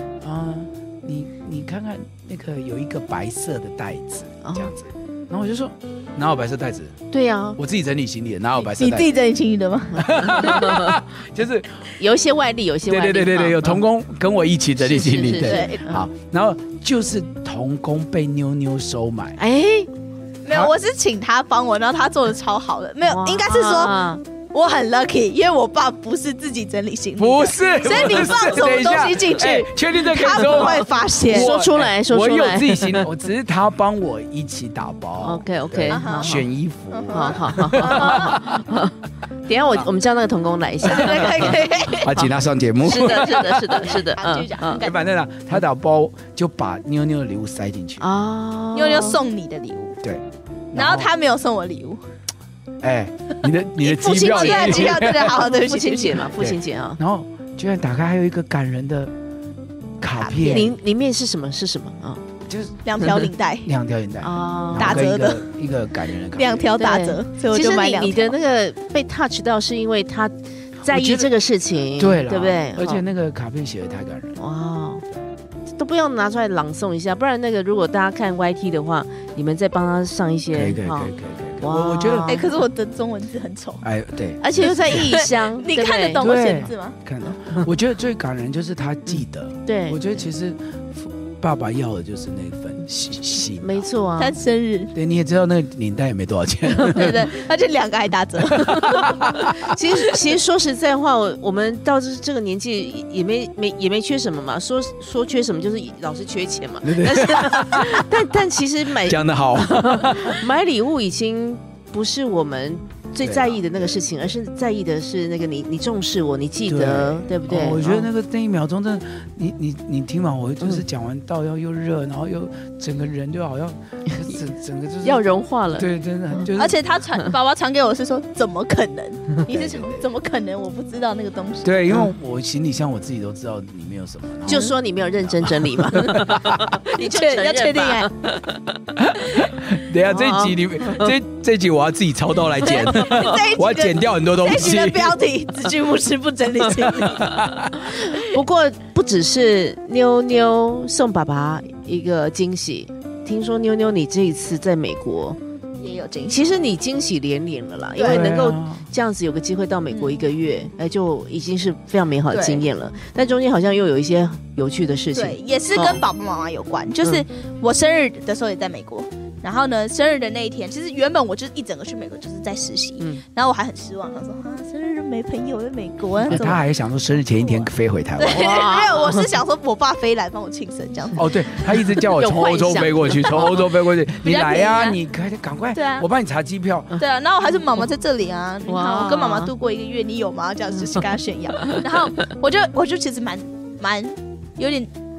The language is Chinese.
啊、你你看看那个有一个白色的袋子哦这样子，然后我就说哪有白色袋子？对呀，我自己整理行李的哪有白色你袋子？自己整理清理的吗？就是有一些外力，有一些对外力对嘛，对对对，有童工工跟我一起整理行李的。对，好，然后就是童工被妞妞收买，哎，没有，好我是请他帮我，然后他做的超好的，没有，哎应该是说哇我很 lucky，因为我爸不是自己整理行李的，不是，所以你不是放什么等一下东西进去哎确定这可他以不说吗会？发现我。说出来哎说出我有来自己行 李，我只是他帮我一起打包。 OK OK，对好好嗯选衣服，好好好好好，好等一下我我们叫那个童工来一下。 对可以可以可以，啊，请他上节目。是的，是的，是的，是的，好继续讲嗯哎反正啊，他打包就把妞妞的礼物塞进去，哦，妞妞送你的礼物，对。然后他没有送我礼物，哎，你 的你的父机亲票对已节啊，经，机票对对，好，对不父起，对亲不起节嘛，父亲节啊，然后居然打开还有一个感人的卡片，里里面是什么？是什么啊？就是两条领带，两条眼带，哦，然打后跟折一的个一个感人的卡片两。条打折，所以我其就实买你两你的条。那个被 touch 到，是因为他在我觉意得这个事情，对了，对不对？而且那个卡片写的太感人了，哦哇，都不要拿出来朗诵一下，不然那个如果大家看 YT 的话，你们再帮他上可一以些可以可以哈可以，可以，哇我我觉得，哎，可是我的中文字很丑，哎，对，而且又在异乡， 你对不看得嗯对懂我写的字吗？看 到，我觉得最感人就是他记得，对，我觉得其实父爸爸要的就是那份喜喜，没。错啊他，生日，对，你也知道那个领带也没多少钱，对对，而且两个还打折， 其实，其实说实在话，我我们到这这个年纪也也没没也没缺什么嘛。说说缺什么，就是老是缺钱嘛。但是，但 但其实买讲得好。买礼物已经不是我们最在意的那个事情，而是在意的是那个你你重视我，你记得，对不对？哦我觉得那哦个那一秒钟真的，你你你听完我就是嗯讲完到要又热，然后又整个人就好像 整整个就是要嗯融化了。对，真的就是而且他传爸爸传给我是说怎么可能？你是对对对怎么可能？我不知道那个东西。对，因为我行李箱我自己都知道里面有什么，然后嗯就说你没有认真整 理嘛，你就确承认吧要确定哎，等一下这哦一集你们这这一集我要自己操刀来 哎剪，这一我要集剪的掉很多东这一集西的。标题：子君牧师不整理行李。不过不只是妞妞送爸爸一个惊喜，听说妞妞你这一次在美国，也有惊喜。其实你惊喜连连了啦，因对为能够对啊这样子有个机会到美国嗯一个月，哎、就已经是非常美好的对经验了。但中间好像又有一些有趣的事对，情，嗯也是跟爸爸妈妈有关。就是我生日的时候也在美国，然后呢，生日的那一天，其实原本我就是一整个去美国就是在实习，嗯然后我还很失望，想说啊，生日没朋友在美国，那怎哎他么？还想说生日前一嗯天飞回台湾。对，哇没有，我是想说我爸飞来帮我庆生这 样子。 哦，对，他一直叫我 有从欧洲幻想飞过去，从欧洲飞过去，你较来便宜呀、啊你赶赶快，对啊我帮你查机票。对啊，然后我还是妈妈在这里啊，你看哇我跟妈妈度过一个月，你有吗？这样子就是跟她炫 耀。然后我就我就其实蛮蛮有点